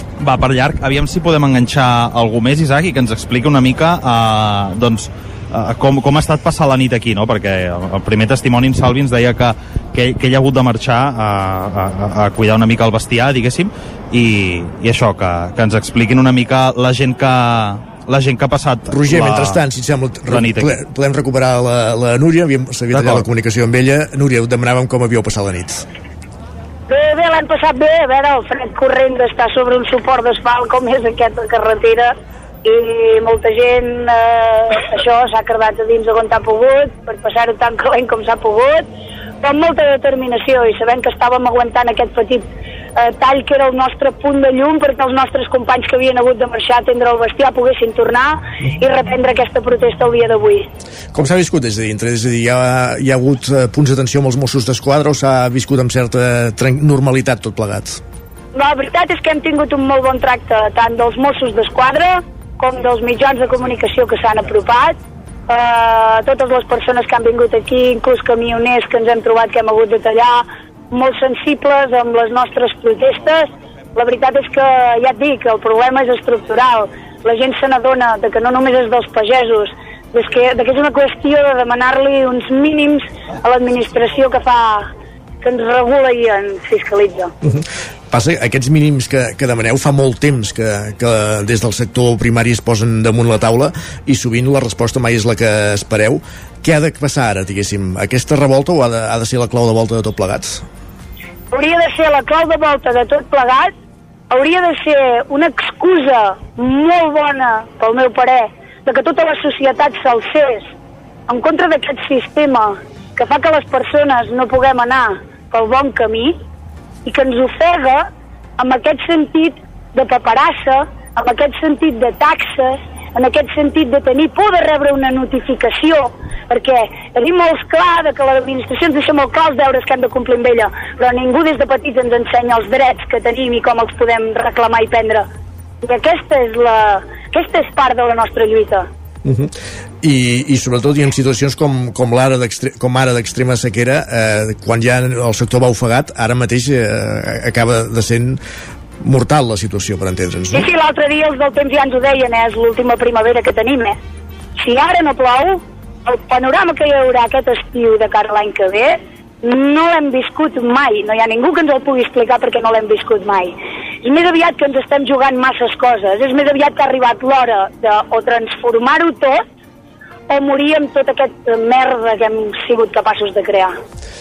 va per llarg. Aviam si podem enganxar algú més, Isaac, i que ens expliqui una mica eh, doncs, eh, com, com ha estat passar la nit aquí, no? perquè el primer testimoni en Salvi ens deia que, que, que ell ha hagut de marxar a, a, a cuidar una mica el bestiar, diguéssim, i, i això, que, que ens expliquin una mica la gent que, la gent que ha passat Roger, la, mentrestant, si et sembla, la nit aquí. ple- podem recuperar la, la Núria, havíem, s'havia tallat la comunicació amb ella. Núria, et demanàvem com havíeu passat la nit. Bé, bé, l'han passat bé, a veure, el fred corrent d'estar sobre un suport d'asfalt com és aquest de carretera i molta gent, eh, això, s'ha quedat a dins on ha pogut, per passar-ho tan calent com s'ha pogut, però amb molta determinació i sabent que estàvem aguantant aquest petit eh, tall que era el nostre punt de llum perquè els nostres companys que havien hagut de marxar a atendre el bestiar poguessin tornar i reprendre aquesta protesta el dia d'avui. Com s'ha viscut des de dintre? És a dir, hi ha, hi ha hagut eh, punts d'atenció amb els Mossos d'Esquadra o s'ha viscut amb certa normalitat tot plegat? La veritat és que hem tingut un molt bon tracte tant dels Mossos d'Esquadra com dels mitjans de comunicació que s'han apropat, eh, totes les persones que han vingut aquí, inclús camioners que ens hem trobat que hem hagut de tallar, molt sensibles amb les nostres protestes. La veritat és que, ja et dic, el problema és estructural. La gent se n'adona de que no només és dels pagesos, és que, de que és una qüestió de demanar-li uns mínims a l'administració que fa que ens regula i ens fiscalitza. Passa que aquests mínims que, que demaneu fa molt temps que, que des del sector primari es posen damunt la taula i sovint la resposta mai és la que espereu. Què ha de passar ara, diguéssim? Aquesta revolta o ha de, ha de ser la clau de volta de tot plegats? Hauria de ser la clau de volta de tot plegat, hauria de ser una excusa molt bona, pel meu parer, de que tota la societat s'alcés en contra d'aquest sistema que fa que les persones no puguem anar pel bon camí i que ens ofega amb aquest sentit de paperassa, amb aquest sentit de taxes, en aquest sentit de tenir por de rebre una notificació, perquè tenim molt clar de que l'administració ens deixa molt clar els deures que hem de complir amb ella, però ningú des de petits ens ensenya els drets que tenim i com els podem reclamar i prendre. I aquesta és, la, aquesta és part de la nostra lluita. Uh -huh. I, i sobretot i en situacions com, com, d'extre- com ara d'extrema sequera eh, quan ja el sector va ofegat ara mateix eh, acaba de sent mortal la situació per entendre'ns no? sí, l'altre dia els del temps ja ens ho deien, eh? és l'última primavera que tenim, eh? Si ara no plou, el panorama que hi haurà aquest estiu de cara l'any que ve no l'hem viscut mai, no hi ha ningú que ens el pugui explicar perquè no l'hem viscut mai. És més aviat que ens estem jugant masses coses, és més aviat que ha arribat l'hora de o transformar-ho tot o morir amb tota aquesta merda que hem sigut capaços de crear.